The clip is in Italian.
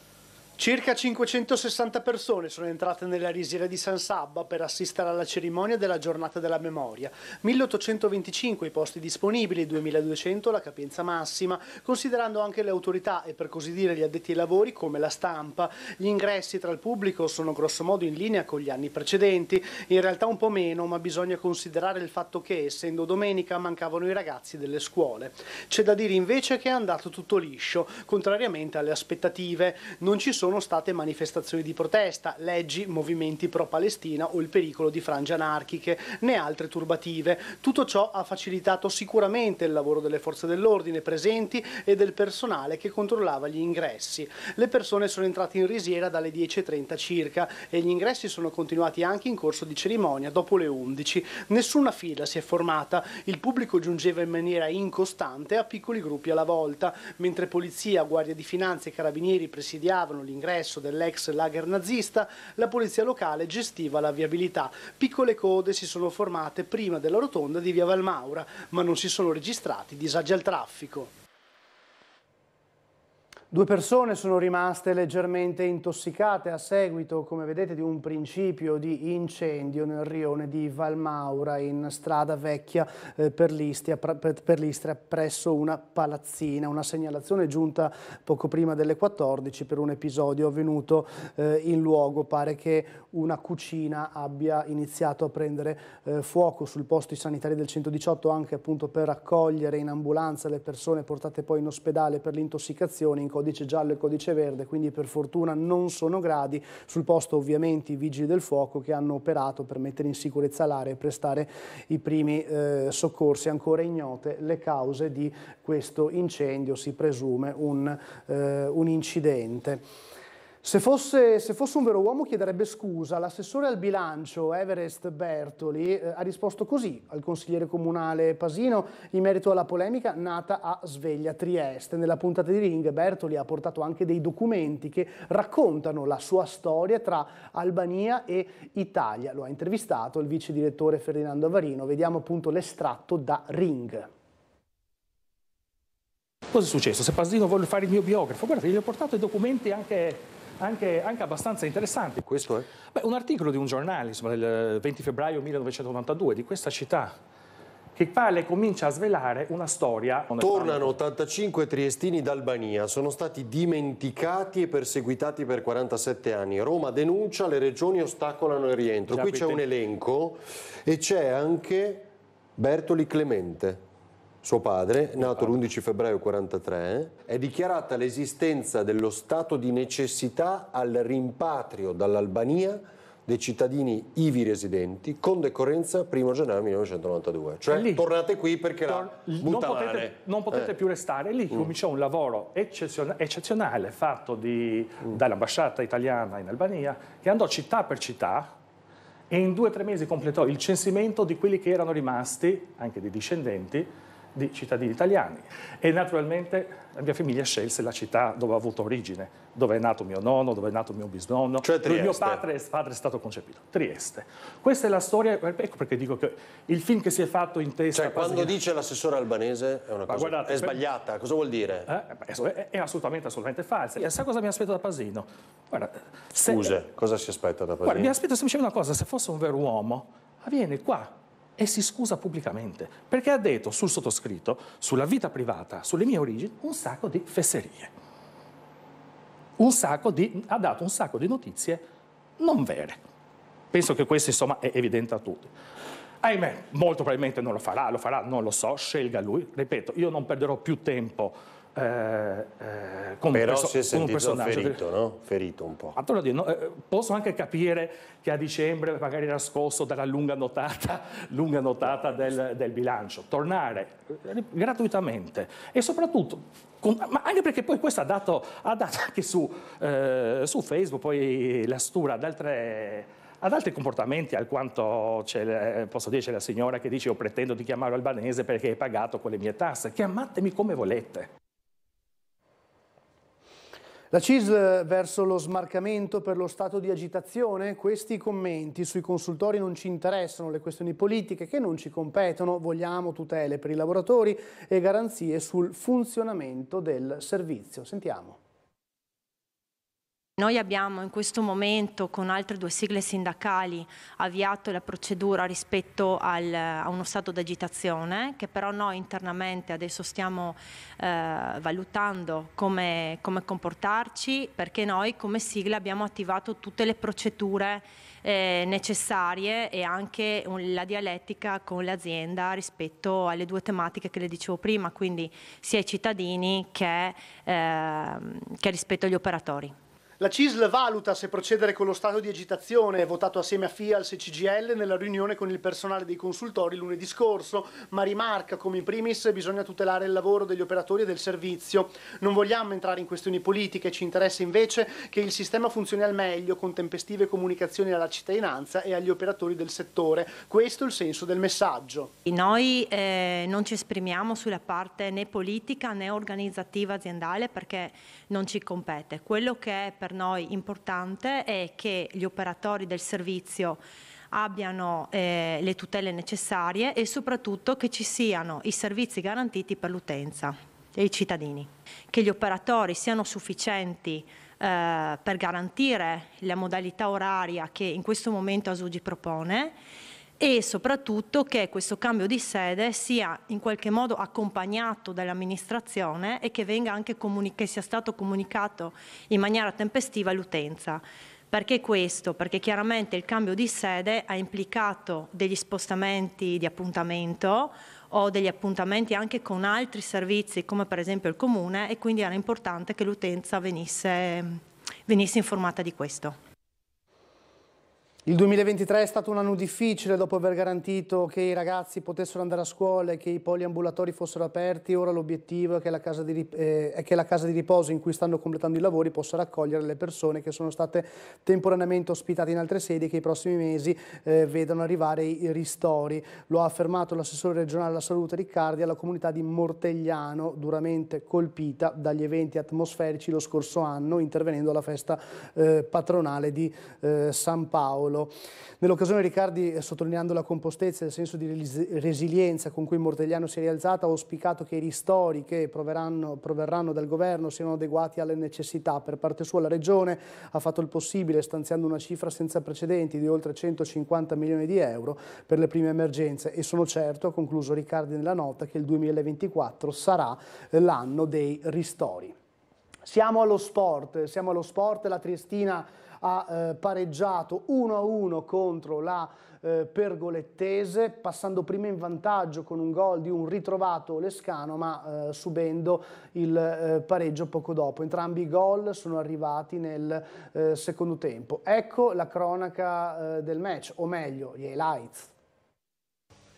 Circa 560 persone sono entrate nella risiera di San Sabba per assistere alla cerimonia della giornata della memoria. 1825 i posti disponibili, 2200 la capienza massima, considerando anche le autorità e per così dire gli addetti ai lavori come la stampa. Gli ingressi tra il pubblico sono grossomodo in linea con gli anni precedenti, in realtà un po' meno, ma bisogna considerare il fatto che, essendo domenica, mancavano i ragazzi delle scuole. C'è da dire invece che è andato tutto liscio, contrariamente alle aspettative. Non ci sono sono state manifestazioni di protesta, leggi movimenti pro-Palestina o il pericolo di frange anarchiche, né altre turbative. Tutto ciò ha facilitato sicuramente il lavoro delle forze dell'ordine presenti e del personale che controllava gli ingressi. Le persone sono entrate in risiera dalle 10.30 circa e gli ingressi sono continuati anche in corso di cerimonia dopo le 11. Nessuna fila si è formata, il pubblico giungeva in maniera incostante a piccoli gruppi alla volta, mentre polizia, guardia di finanza e carabinieri presidiavano gli all'ingresso dell'ex lager nazista, la polizia locale gestiva la viabilità. Piccole code si sono formate prima della rotonda di via Valmaura, ma non si sono registrati disagi al traffico. Due persone sono rimaste leggermente intossicate a seguito, come vedete, di un principio di incendio nel rione di Valmaura in strada vecchia eh, per, l'Istria, presso una palazzina. Una segnalazione giunta poco prima delle 14 per un episodio avvenuto eh, in luogo. Pare che una cucina abbia iniziato a prendere eh, fuoco sul posto i sanitari del 118 anche appunto per accogliere in ambulanza le persone portate poi in ospedale per l'intossicazione in codice giallo e codice verde, quindi per fortuna non sono gradi. Sul posto ovviamente i vigili del fuoco che hanno operato per mettere in sicurezza l'area e prestare i primi eh, soccorsi. Ancora ignote le cause di questo incendio, si presume un, eh, un incidente. Se fosse, se fosse, un vero uomo chiederebbe scusa. L'assessore al bilancio Everest Bertoli eh, ha risposto così al consigliere comunale Pasino in merito alla polemica nata a Sveglia Trieste. Nella puntata di Ring Bertoli ha portato anche dei documenti che raccontano la sua storia tra Albania e Italia. Lo ha intervistato il vice direttore Ferdinando Avarino. Vediamo appunto l'estratto da Ring. Cosa è successo? Se Pasino vuole fare il mio biografo, guarda, gli ho portato i documenti anche anche, anche abbastanza interessanti. Questo è? Beh, un articolo di un giornale insomma, del 20 febbraio 1992 di questa città che pare comincia a svelare una storia. Tornano 85 triestini d'Albania, sono stati dimenticati e perseguitati per 47 anni. Roma denuncia, le regioni ostacolano il rientro. Qui c'è un elenco e c'è anche Bertoli Clemente suo padre, nato l'11 febbraio 1943, è dichiarata l'esistenza dello stato di necessità al rimpatrio dall'Albania dei cittadini ivi residenti con decorrenza 1 gennaio 1992. Cioè lì, tornate qui perché tor- non potete, non potete eh. più restare. Lì mm. cominciò un lavoro eccezionale fatto di, mm. dall'ambasciata italiana in Albania che andò città per città e in due o tre mesi completò il censimento di quelli che erano rimasti, anche dei discendenti, di cittadini italiani e naturalmente la mia famiglia scelse la città dove ho avuto origine, dove è nato mio nonno, dove è nato mio bisnonno, cioè dove mio padre, padre, è stato concepito, Trieste. Questa è la storia, ecco perché dico che il film che si è fatto in testa... Cioè quando dice l'assessore albanese è una cosa guardate, è sbagliata, per... cosa vuol dire? Eh, è, è, assolutamente, assolutamente falsa. E sa cosa mi aspetto da Pasino? Guarda, se... Scuse, cosa si aspetta da Pasino? Guarda, mi aspetto semplicemente una cosa, se fosse un vero uomo, viene qua e si scusa pubblicamente perché ha detto sul sottoscritto, sulla vita privata, sulle mie origini, un sacco di fesserie. Di, ha dato un sacco di notizie non vere. Penso che questo insomma è evidente a tutti. Ahimè, molto probabilmente non lo farà, lo farà, non lo so, scelga lui. Ripeto, io non perderò più tempo eh, eh, Però perso- si è sentito ferito, no? Ferito un po'. Dire, no, eh, posso anche capire che a dicembre magari era scosso dalla lunga notata, lunga notata del, del, bilancio. Tornare eh, gratuitamente e soprattutto, con, ma anche perché poi questo ha dato, ha dato anche su, eh, su, Facebook poi la stura ad altre ad altri comportamenti, alquanto posso dire c'è la signora che dice io pretendo di chiamarlo albanese perché hai pagato con le mie tasse, chiamatemi come volete. La CISL verso lo smarcamento per lo stato di agitazione? Questi commenti sui consultori non ci interessano, le questioni politiche che non ci competono, vogliamo tutele per i lavoratori e garanzie sul funzionamento del servizio. Sentiamo. Noi abbiamo in questo momento con altre due sigle sindacali avviato la procedura rispetto al, a uno stato d'agitazione che però noi internamente adesso stiamo eh, valutando come, come, comportarci perché noi come sigla abbiamo attivato tutte le procedure eh, necessarie e anche un, la dialettica con l'azienda rispetto alle due tematiche che le dicevo prima, quindi sia ai cittadini che, eh, che rispetto agli operatori. La CISL valuta se procedere con lo stato di agitazione votato assieme a FIALS e CGL nella riunione con il personale dei consultori lunedì scorso, ma rimarca come in primis bisogna tutelare il lavoro degli operatori e del servizio. Non vogliamo entrare in questioni politiche, ci interessa invece che il sistema funzioni al meglio con tempestive comunicazioni alla cittadinanza e agli operatori del settore. Questo è il senso del messaggio. Noi eh, non ci esprimiamo sulla parte né politica né organizzativa aziendale perché non ci compete. Quello che è per per noi importante è che gli operatori del servizio abbiano eh, le tutele necessarie e soprattutto che ci siano i servizi garantiti per l'utenza e i cittadini, che gli operatori siano sufficienti eh, per garantire la modalità oraria che in questo momento Asugi propone e soprattutto che questo cambio di sede sia in qualche modo accompagnato dall'amministrazione e che, che sia stato comunicato in maniera tempestiva all'utenza. Perché questo? Perché chiaramente il cambio di sede ha implicato degli spostamenti di appuntamento o degli appuntamenti anche con altri servizi come per esempio il comune e quindi era importante che l'utenza venisse, venisse informata di questo. Il 2023 è stato un anno difficile dopo aver garantito che i ragazzi potessero andare a scuola e che i poliambulatori fossero aperti. Ora l'obiettivo è eh, è che la casa di riposo in cui stanno completando i lavori possa raccogliere le persone che sono state temporaneamente ospitate in altre sedi e che i prossimi mesi eh, vedano arrivare i ristori. Lo ha affermato l'assessore regionale alla salute Riccardi alla comunità di Mortegliano, duramente colpita dagli eventi atmosferici lo scorso anno, intervenendo alla festa eh, patronale di eh, San Paolo. Paolo. Nell'occasione Riccardi, eh, sottolineando la compostezza e il senso di resilienza con cui Mortegliano si è rialzata, ha auspicato che i ristori che proverranno dal governo siano adeguati alle necessità. Per parte sua la Regione ha fatto il possibile stanziando una cifra senza precedenti di oltre 150 milioni di euro per le prime emergenze e sono certo, ha concluso Riccardi nella nota, che il 2024 sarà l'anno dei ristori. Siamo allo sport, siamo allo sport, la Triestina ha eh, pareggiato 1-1 contro la eh, Pergolettese, passando prima in vantaggio con un gol di un ritrovato Lescano, ma eh, subendo il eh, pareggio poco dopo. Entrambi i gol sono arrivati nel eh, secondo tempo. Ecco la cronaca eh, del match, o meglio, gli highlights.